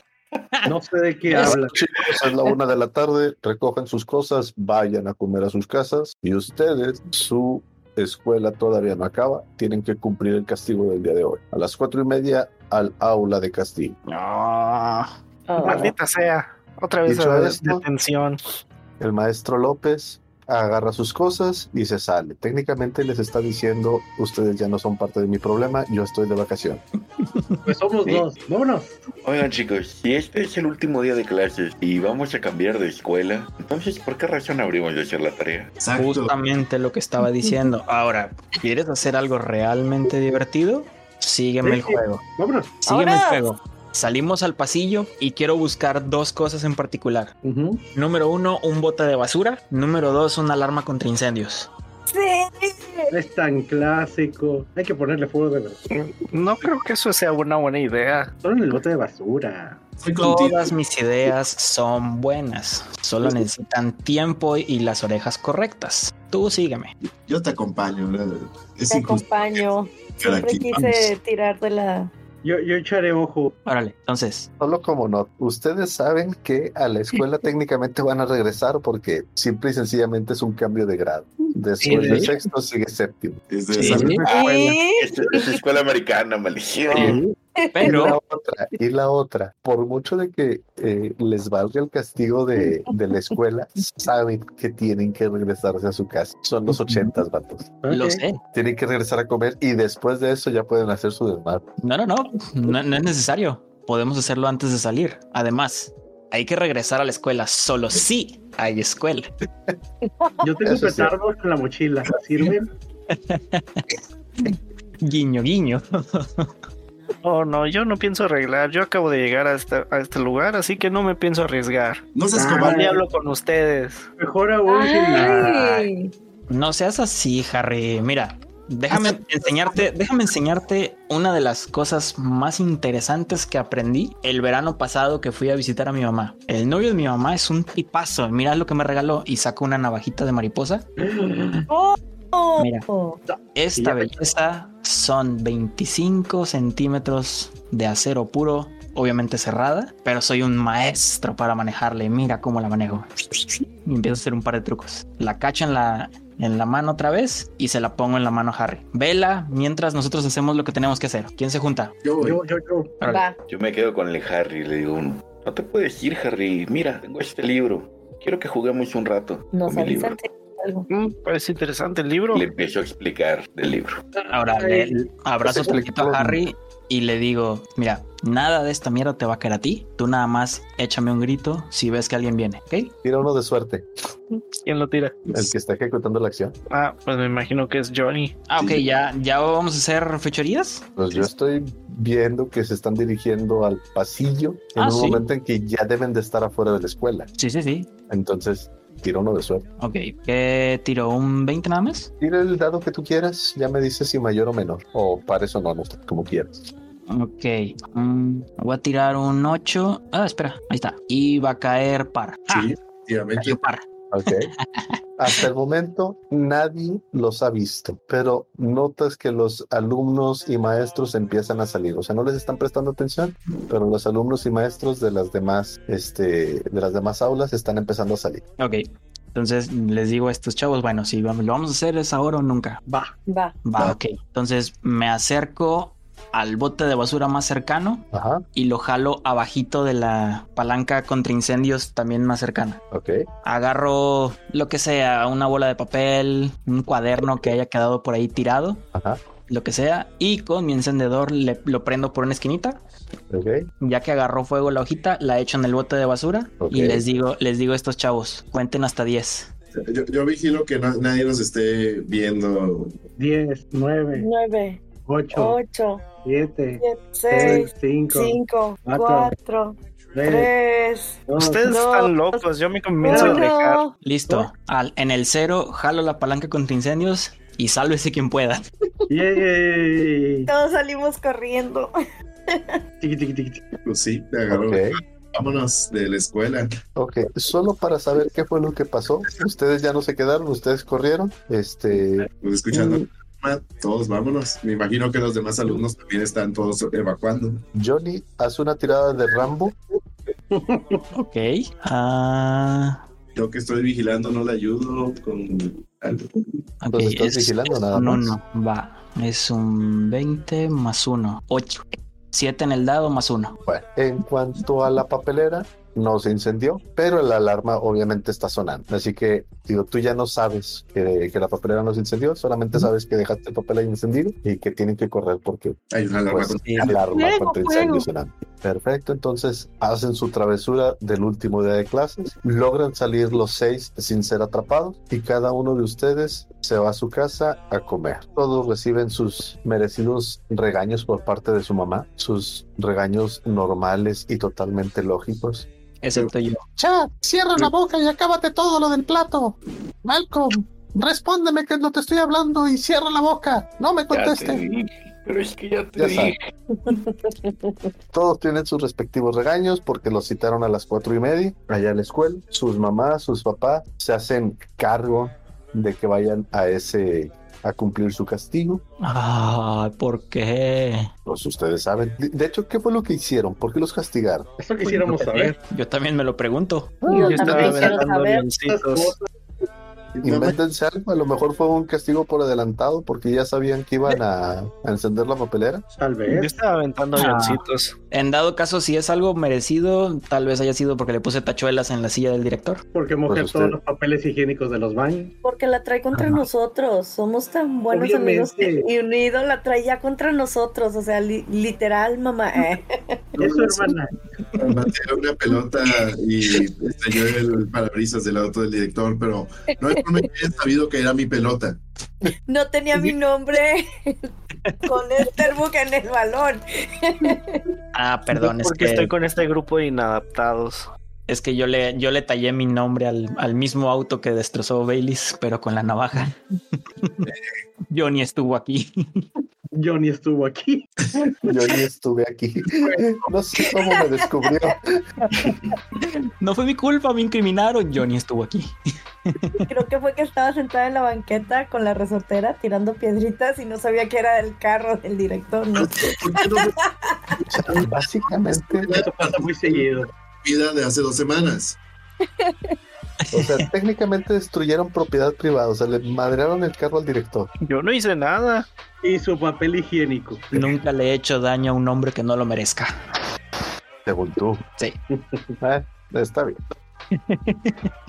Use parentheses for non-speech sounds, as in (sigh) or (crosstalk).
No sé de qué habla. Chicos, es la una de la tarde, recogen sus cosas, vayan a comer a sus casas y ustedes, su escuela todavía no acaba, tienen que cumplir el castigo del día de hoy. A las cuatro y media al aula de castigo. no. Maldita sea. Otra vez Dicho a esto- detención. El maestro López agarra sus cosas y se sale. Técnicamente les está diciendo, ustedes ya no son parte de mi problema, yo estoy de vacación. Pues somos Sí. dos. Vámonos. Oigan chicos, si este es el último día de clases y vamos a cambiar de escuela, entonces ¿por qué razón habríamos de hacer la tarea? Exacto. Justamente lo que estaba diciendo. Ahora, ¿quieres hacer algo realmente divertido? Sígueme el Sí. juego. Vámonos. Sígueme el Ahora. juego. Salimos al pasillo y quiero buscar dos cosas en particular. Número uno, un bote de basura. Número dos, una alarma contra incendios. (laughs) Sí. Es tan clásico. Hay que ponerle fuego de verdad. No creo que eso sea una buena idea. Solo en el bote de basura. Estoy contigo. Todas mis ideas son buenas. Solo necesitan tiempo y las orejas correctas. Tú sígueme. Yo te acompaño. ¿verdad? Es Te injusto. acompaño. Siempre aquí, quise tirar de la. Yo, yo echaré ojo. Órale, entonces, Solo como no, ustedes saben que a la escuela técnicamente van a regresar porque simple y sencillamente es un cambio de grado. Después Sí. de sexto sigue séptimo. Es de Sí. esas- Sí. Es, es escuela americana, maldición. Y la pero otra, y la otra, por mucho de que eh, les valga el castigo de, de la escuela, saben que tienen que regresarse a su casa. Son los ochentas, vatos. lo Ok. sé. Tienen que regresar a comer y después de eso ya pueden hacer su desmadre. No, no, no, no, no es necesario. Podemos hacerlo antes de salir. Además, hay que regresar a la escuela solo si hay escuela. Yo tengo Eso sí. petardos en la mochila. ¿Sirven? Guiño, guiño. Oh, no, yo no pienso arreglar. Yo acabo de llegar a este, a este lugar, así que no me pienso arriesgar. No seas Ah. Más cobarde. hablo con ustedes. Mejor aún sin nada. Ay. No seas así, Harry. Mira, déjame enseñarte, déjame enseñarte una de las cosas más interesantes que aprendí el verano pasado que fui a visitar a mi mamá. El novio de mi mamá es un tipazo. Mira lo que me regaló y saco una navajita de mariposa. Oh. Mira. Esta belleza son 25 centímetros de acero puro, obviamente cerrada, pero soy un maestro para manejarla y mira cómo la manejo. Y empiezo a hacer un par de trucos. La cacho en la, en la mano otra vez y se la pongo en la mano a Harry. Vela mientras nosotros hacemos lo que tenemos que hacer. ¿Quién se junta? Yo voy. Yo, yo, yo. Órale. Va. Yo me quedo con el Harry y le digo, no te puedes ir Harry, mira, tengo este libro, quiero que juguemos un rato Nos con mi libro. avisan si hay algo. Mm, parece interesante el libro. Le empiezo a explicar del libro. Ahora le Ay, le abrazo Pues poquito explícalo. a Harry y le digo, mira, nada de esta mierda te va a caer a ti. Tú nada más échame un grito si ves que alguien viene, ¿ok? Tira uno de suerte, ¿Quién lo tira? el que está ejecutando la acción. Ah, pues me imagino que es Johnny. Ah, ok, ya, ya vamos a hacer fechorías. Pues yo estoy viendo que se están dirigiendo al pasillo en Ah, un sí. momento en que ya deben de estar afuera de la escuela. Sí, sí, sí. Entonces, tira uno de suerte. Ok, ¿qué tiro? ¿Un 20 nada más? Tira el dado que tú quieras, ya me dices si mayor o menor, o pares o no, no sé, como quieras. Ok. mm, voy a tirar un 8. Ah, espera, ahí está. Y va a caer par. Ah, Sí, efectivamente. cayó par. Ok. (laughs) Hasta el momento nadie los ha visto, pero notas que los alumnos y maestros empiezan a salir. O sea, no les están prestando atención, pero los alumnos y maestros de las demás, este, de las demás aulas están empezando a salir. Ok. Entonces les digo a estos chavos, bueno, si vamos- lo vamos a hacer es ahora o nunca. Va. Va. Va, Va. ok. Entonces me acerco al bote de basura más cercano Ajá. y lo jalo abajito de la palanca contra incendios también más cercana. Ok. Agarro lo que sea, una bola de papel, un cuaderno que haya quedado por ahí tirado, Ajá. lo que sea, y con mi encendedor le- lo prendo por una esquinita. Ok. Ya que agarró fuego la hojita, la echo en el bote de basura Ok. y les digo, les digo a estos chavos, cuenten hasta 10. Yo, yo vigilo que no- nadie nos esté viendo. 10, 9, 9, 8, 8, 7, 6, 6, 5, 5, cuatro, 4, 3, 3, Ustedes No. están locos, yo me comienzo a alejar. 1. Listo. Al, en el cero, jalo la palanca contra incendios y sálvese quien pueda. Yay. Todos salimos corriendo. (laughs) Tiqui, tiqui, tiqui, tiqui. Pues sí, te agarró. Ok. Vámonos de la escuela. Ok, solo para saber qué fue lo que pasó. Ustedes ya no se quedaron, ustedes corrieron. Este, Pues escuchando. Mm. Todos vámonos. Me imagino que los demás alumnos también están todos evacuando. Johnny hace una tirada de Rambo. Ok. Ah, Yo que estoy vigilando no le ayudo con algo. ok, Los estás vigilando nada un más. uno, Va. Es un 20 más 1. 8. 7 en el dado más 1. Bueno, en cuanto a la papelera, no se incendió, pero la alarma obviamente está sonando. Así que, digo, tú ya no sabes que, que la papelera no se incendió, solamente sabes que dejaste el papel ahí encendido y que tienen que correr porque Hay una alarma pues, con- alarma Fuego, contra fuego. incendios sonando. Perfecto, entonces hacen su travesura del último día de clases, logran salir los seis sin ser atrapados y cada uno de ustedes se va a su casa a comer. Todos reciben sus merecidos regaños por parte de su mamá, sus regaños normales y totalmente lógicos. Excepto yo. Chat, cierra la boca y acábate todo lo del plato. Malcolm, respóndeme que no te estoy hablando y cierra la boca. No me Ya te dije, pero es que ya te Ya dije. Todos tienen sus respectivos regaños porque los citaron a las cuatro y media allá en la escuela. Sus mamás, sus papás se hacen cargo de que vayan a ese a cumplir su castigo. Ah, ¿por qué? Pues ustedes saben. De- De hecho, ¿qué fue lo que hicieron? ¿Por qué los castigaron? Eso quisiéramos saber. Pues, Yo también me lo pregunto. Yo también quiero aventando saber. Pues, avioncitos. Invéntense algo. A lo mejor fue un castigo por adelantado porque ya sabían que iban a, a encender la papelera. Tal Yo vez. estaba aventando Ah. avioncitos. En dado caso, si es algo merecido, tal vez haya sido porque le puse tachuelas en la silla del director. Porque mojé Pues usted- todos los papeles higiénicos de los baños. Porque la trae contra Ajá. nosotros. Somos tan buenos Obviamente. amigos. Y unido la trae ya contra nosotros. O sea, li- literal, mamá. eh. Eso, hermana. Pateé una pelota y estalló el parabrisas del auto del director, pero no es como que haya sabido que era mi pelota. No tenía (laughs) mi nombre (laughs) con el termo en el balón. Ah, perdón, es Porque que, estoy con este grupo de inadaptados. es que yo le, yo le tallé mi nombre al, al mismo auto que destrozó Baileys, pero con la navaja. (laughs) Johnny estuvo aquí. Johnny estuvo aquí. Yo ni estuve aquí. (laughs) No sé cómo me descubrió. No fue mi culpa, me incriminaron. Johnny estuvo aquí. Creo que fue que estaba sentada en la banqueta con la resortera tirando piedritas y no sabía que era el carro del director. ¿no? ¿Por qué no me O sea, básicamente Eso pasa muy seguido. vida de hace dos semanas? O sea, (laughs) técnicamente destruyeron propiedad privada, o sea, le madrearon el carro al director. Yo no hice nada. Y su papel higiénico. Nunca le he hecho daño a un hombre que no lo merezca. Según tú. (laughs) Sí. Eh, está bien.